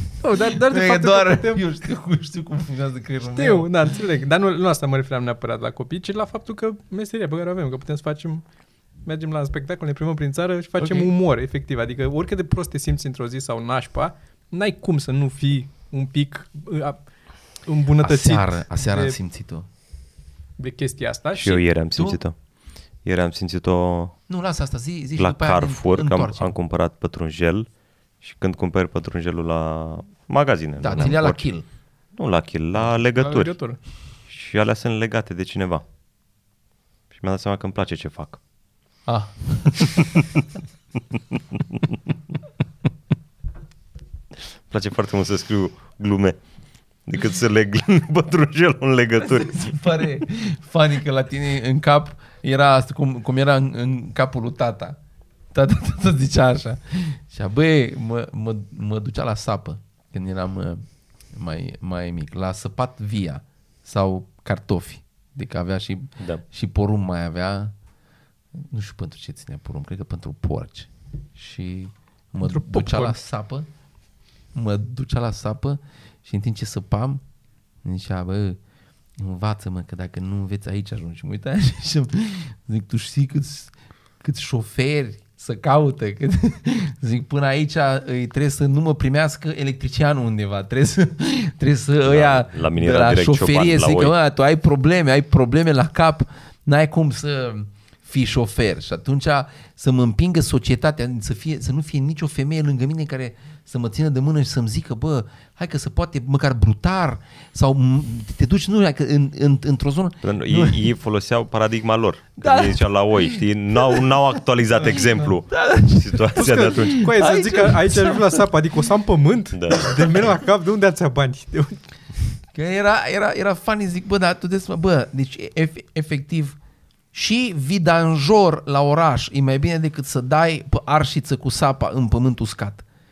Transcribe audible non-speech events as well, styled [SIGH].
Nu, dar, dar de E fapt doar, că putem... eu știu, cum- știu cum funcționează creierul Știu, meu. da, înțeleg. Dar nu, nu asta mă refeream neapărat la copii, ci la faptul că meseria pe care o avem, că putem să facem, mergem la spectacol, ne primăm prin țară și facem Ok. okay. umor, efectiv. Adică oricât de prost te simți într-o zi sau nașpa, n-ai cum să nu fii un pic uh, a- îmbunătățit Aseară, aseară am de, simțit-o. de chestia asta. Și eu ieri Da, am tu? simțit-o. Ieri am simțit-o Nu, lasă asta, zi, zi și la Deci după aia ne Carrefour, că am, întoarcem. am cumpărat pătrunjel și când cumperi pătrunjelul la magazine. Da, nu ți-l ia la orice- kill. Nu la kill, la la legături. La legături. legătură. Și alea sunt legate de cineva. Și mi-am dat seama că îmi place ce fac. Ah. Îmi place foarte mult să scriu glume decât să leg [LAUGHS] pătrunjelul în legături. [LAUGHS] Se pare funny că la tine în cap era asta, cum, cum era în, în capul lui tata. Tata, tata zicea așa. Și băi, mă, mă, mă ducea la sapă când eram uh, mai, mai mic. La săpat via sau cartofi. Adică avea și, Da. și porum mai avea. Nu știu pentru ce ținea porum, cred că pentru porci. Și mă Pentru ducea la popcorn. sapă mă ducea la sapă și în timp ce săpam, îmi zicea, bă, învață-mă că dacă nu înveți aici ajungi. Și mă uitam așa și îmi zic, tu știi câți, câți șoferi să caută? Cât... [LAUGHS] Zic, până aici îi trebuie să nu mă primească electricianul undeva. Trebuie să, trebuie să da, ăia la mine de era la direct șoferie cioban, să la zică, oi. mă, tu ai probleme, ai probleme la cap, n-ai cum să fii șofer și atunci să mă împingă societatea, să, fie, să nu fie nicio femeie lângă mine care să mă țină de mână și să-mi zică, bă, hai că se poate măcar brutar sau m- te duci, nu, hai că în, în, într-o zonă, Pentru că Ei, ei foloseau paradigma lor. Da. Când ei ziceau la oi, știi? N-au, n-au Da. actualizat exemplu situația de atunci. Coaie, să Aici- zic da. că aici ajung la sap, adică o să am pământ? Da. De merg la cap, de unde ați ia bani? De unde? Că era, era, era funny, zic, bă, dar tu des, bă, deci ef- efectiv și vidanjor la oraș e mai bine decât să dai pe arșiță cu sapa în pământ uscat.